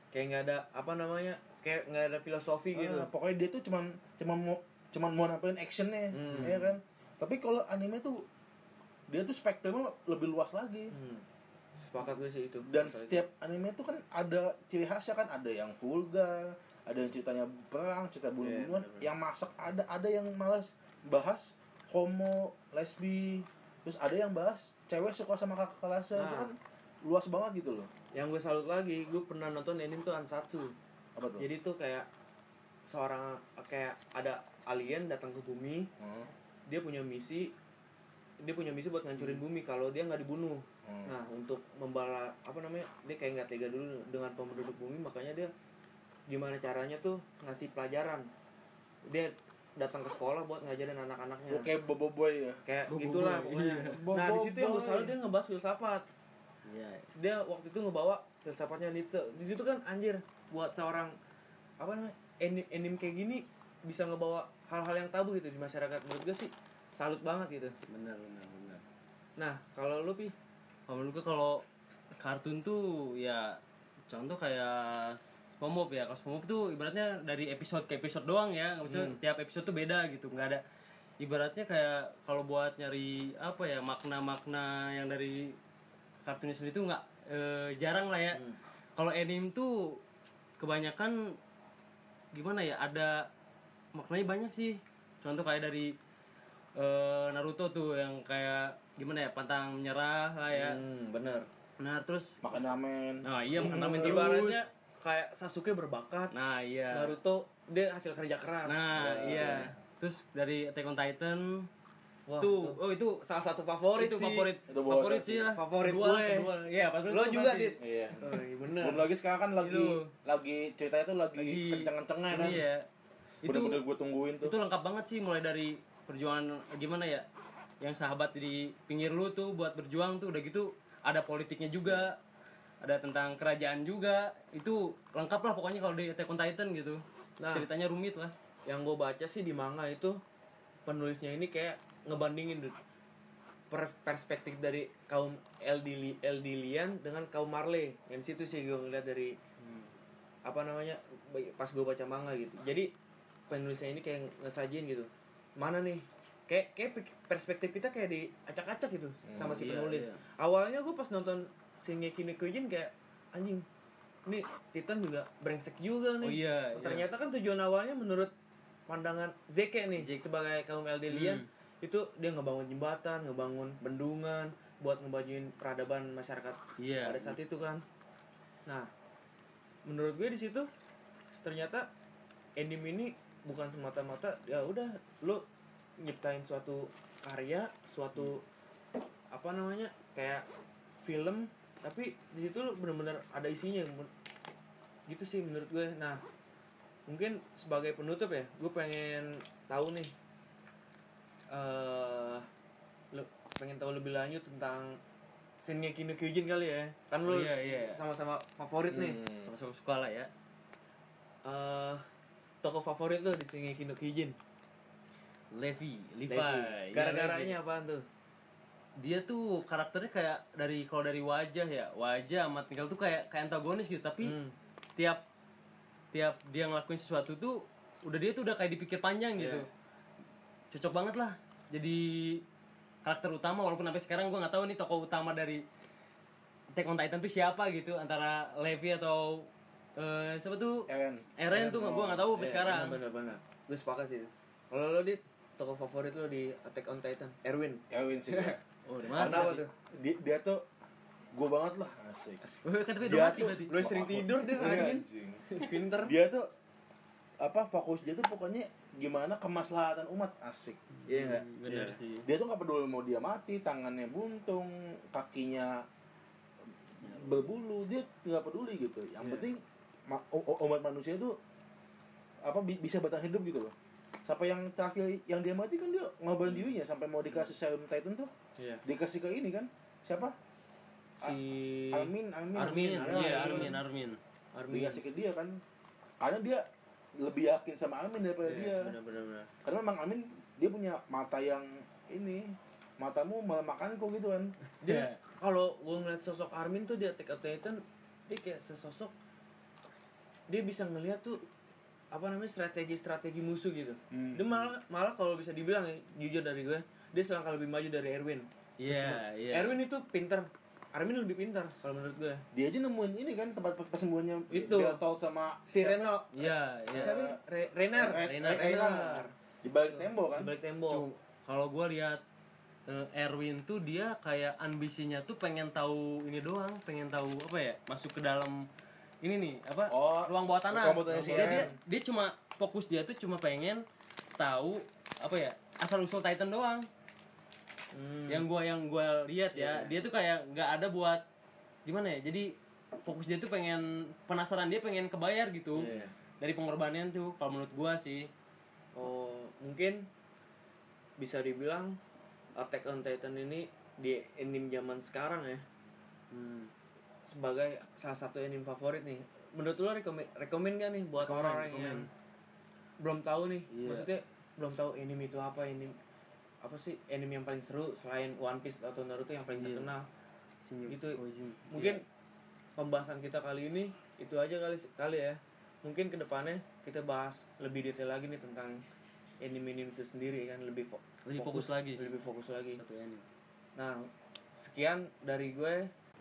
Kayak nggak ada apa namanya? Kayak nggak ada filosofi gitu. Ah, pokoknya dia tuh cuman cuman mau cuman mau nampilin actionnya Hmm. ya kan tapi kalau anime tuh dia tuh spektrumnya lebih luas lagi Hmm. Sepakat gue sih itu. dan Masalah itu. setiap anime tuh kan ada ciri khasnya kan ada yang vulgar ada yang ceritanya perang Iya, cerita bunuh-bunuhan bener-bener. yang masak ada ada yang malas bahas homo lesbi terus ada yang bahas cewek suka sama kakak kelasnya itu Nah. kan luas banget gitu loh yang gue salut lagi gue pernah nonton anime tuh Ansatsu apa tuh jadi tuh kayak seorang kayak ada alien datang ke bumi Hmm, dia punya misi dia punya misi buat ngancurin bumi kalau dia nggak dibunuh hmm. nah untuk membala apa namanya dia kayak nggak tega dulu dengan penduduk bumi makanya dia gimana caranya tuh ngasih pelajaran dia datang ke sekolah buat ngajarin anak-anaknya Nah. Oke, Bobo Boy Iya. ya. kayak Boboiboy, gitulah pokoknya nah di situ yang gue salut dia ngebahas filsafat Iya. dia waktu itu ngebawa filsafatnya Nietzsche di situ kan anjir buat seorang apa namanya anim, anim kayak gini bisa ngebawa hal-hal yang tabu gitu di masyarakat menurut gue sih salut banget gitu Benar benar benar. nah kalau lu pi Kalau menurut gue kalau kartun tuh ya contoh kayak SpongeBob ya. Kalau SpongeBob tuh ibaratnya dari episode ke episode doang ya. Nggak bisa- tiap episode tuh beda gitu. Nggak ada ibaratnya kayak kalau buat nyari apa ya makna-makna yang dari kartunnya sendiri tuh nggak eh, jarang lah ya. Kalau anime tuh kebanyakan gimana ya ada maknanya banyak sih. Contoh kayak dari eh, Naruto tuh yang kayak gimana ya pantang menyerah lah ya. hmm, bener Nah terus Makan ramen. Nah iya makan ramen terus ibaratnya kayak Sasuke berbakat Nah iya Naruto dia hasil kerja keras Nah iya Terus dari Attack on Titan Wah, Tuh itu Oh itu salah satu favorit Itu sih favorit Itu bola Favorit kaki. sih lah Favorit Kedua, gue. kedua. Iya favorit lo gue juga pasti. dit Iya. oh, iya bener Belum lagi sekarang kan lagi Itu. lagi ceritanya tuh lagi, Lagi kenceng-kencengan kan. Iya Itu Bener-bener gitu. gue tungguin tuh. itu lengkap banget sih mulai dari perjuangan gimana ya yang sahabat di pinggir lu tuh buat berjuang tuh udah gitu ada politiknya juga ada tentang kerajaan juga itu lengkap lah pokoknya kalau di Attack on Titan gitu Nah. ceritanya rumit lah yang gue baca sih di manga itu penulisnya ini kayak ngebandingin Dut. Per- perspektif dari kaum Eldili Eldilian dengan kaum Marley yang situ sih gue ngeliat dari Hmm. apa namanya ba- pas gue baca manga gitu jadi penulisnya ini kayak ngesajin gitu mana nih kayak kayak pik- perspektif kita kayak diacak-acak gitu sama si iya, penulis iya. awalnya gue pas nonton Shingeki no Kyojin kayak anjing ini Titan juga brengsek juga nih Oh iya, Oh, iya. ternyata kan tujuan awalnya menurut pandangan Zeke nih Zeke. Hmm. sebagai kaum Eldelian itu dia ngebangun jembatan, ngebangun bendungan buat ngebajuin peradaban masyarakat Iya. pada saat itu kan. Nah, menurut gue di situ ternyata anime ini bukan semata-mata ya udah lo nyiptain suatu karya, suatu apa namanya kayak film tapi di situ lo bener-bener ada isinya gitu sih menurut gue nah mungkin sebagai penutup ya gue pengen tahu nih eh lo pengen tahu lebih lanjut tentang Shingeki no Kyojin kali ya kan lo Iya, iya. sama-sama favorit nih sama-sama suka lah ya eh toko favorit lo di Shingeki no Kyojin Levi Levi. Levi Iya, Levi. gara-garanya apaan tuh dia tuh karakternya kayak dari kalau dari wajah ya wajah sama tinggal tuh kayak kayak antagonis gitu tapi Hmm. setiap tiap dia ngelakuin sesuatu tuh udah dia tuh udah kayak dipikir panjang gitu Iya. cocok banget lah jadi karakter utama walaupun sampai sekarang gue nggak tahu nih tokoh utama dari Attack on Titan tuh siapa gitu antara Levi atau eh, siapa tuh Eren. Eren tuh gue nggak tahu Oh, sampai Iya, sekarang bener-bener gue sepakat sih kalau lo di toko favorit lo di Attack on Titan Erwin Erwin sih. gua. oh di mana karena apa tuh dia, dia tuh gue banget lah asik. kan tapi udah Dia mati tuh- berarti lo sering tidur deh anjing Anjing. pinter Iya, Dia tuh apa fokus dia tuh pokoknya gimana kemaslahatan umat asik. iya nggak benar sih Dia tuh nggak peduli mau dia mati, tangannya buntung, kakinya berbulu, dia nggak peduli gitu. Yang penting ma- u- u- umat manusia tuh apa bi- bisa bertahan hidup gitu loh. Sampai yang terakhir yang dia mati kan dia ngobrol dirinya sampai mau dikasih serum Titan tuh iya dikasih ke ini kan siapa si Armin Armin Armin, Armin Armin, iya Armin. Armin Armin Armin dikasih ke dia kan karena dia lebih yakin sama Armin daripada Iya, dia bener-bener bener. karena memang Armin dia punya mata yang ini matamu melemakanku gitu kan dia Iya. kalau gue ngeliat sosok Armin tuh di Attack on Titan dia kayak sesosok dia bisa ngeliat tuh apa namanya strategi-strategi musuh gitu Hmm. dia malah malah kalau bisa dibilang ya, jujur dari gue dia selangkah lebih maju dari Erwin iya iya Erwin itu pinter Armin lebih pintar kalau menurut gue dia aja nemuin ini kan tempat pe- penyembunyiannya Itu. Beatol sama si Reno iya iya siapa Re- Reiner Re- Reiner. Reiner. di balik tembok kan balik tembok Cuma, kalau gue lihat eh, Erwin tuh dia kayak ambisinya tuh pengen tahu ini doang, pengen tahu apa ya, masuk ke dalam ini nih apa Oh, ruang bawah tanah. ruang bawah tanah si dia, dia Eren. dia cuma fokus dia tuh cuma pengen tahu apa ya asal usul Titan doang. Hmm. Yang gua yang gua lihat ya, dia tuh kayak nggak ada buat gimana ya. Jadi fokus dia tuh pengen penasaran dia pengen kebayar gitu Iya. dari pengorbanan tuh kalau menurut gua sih Oh, mungkin bisa dibilang Attack on Titan ini di anime zaman sekarang ya. Sebagai salah satu anime favorit nih. Menurut lo rekomen rekomen gak nih buat orang-orang yang belum tahu nih? Iya. Maksudnya belum tahu anime itu apa ini apa sih anime yang paling seru selain One Piece atau Naruto yang paling Iya. terkenal. Gitu. Mungkin pembahasan kita kali ini itu aja kali kali ya. Mungkin kedepannya kita bahas lebih detail lagi nih tentang anime anime itu sendiri kan lebih fo- Lebih fokus lagi. lebih fokus lagi. satu ini Nah, sekian dari gue.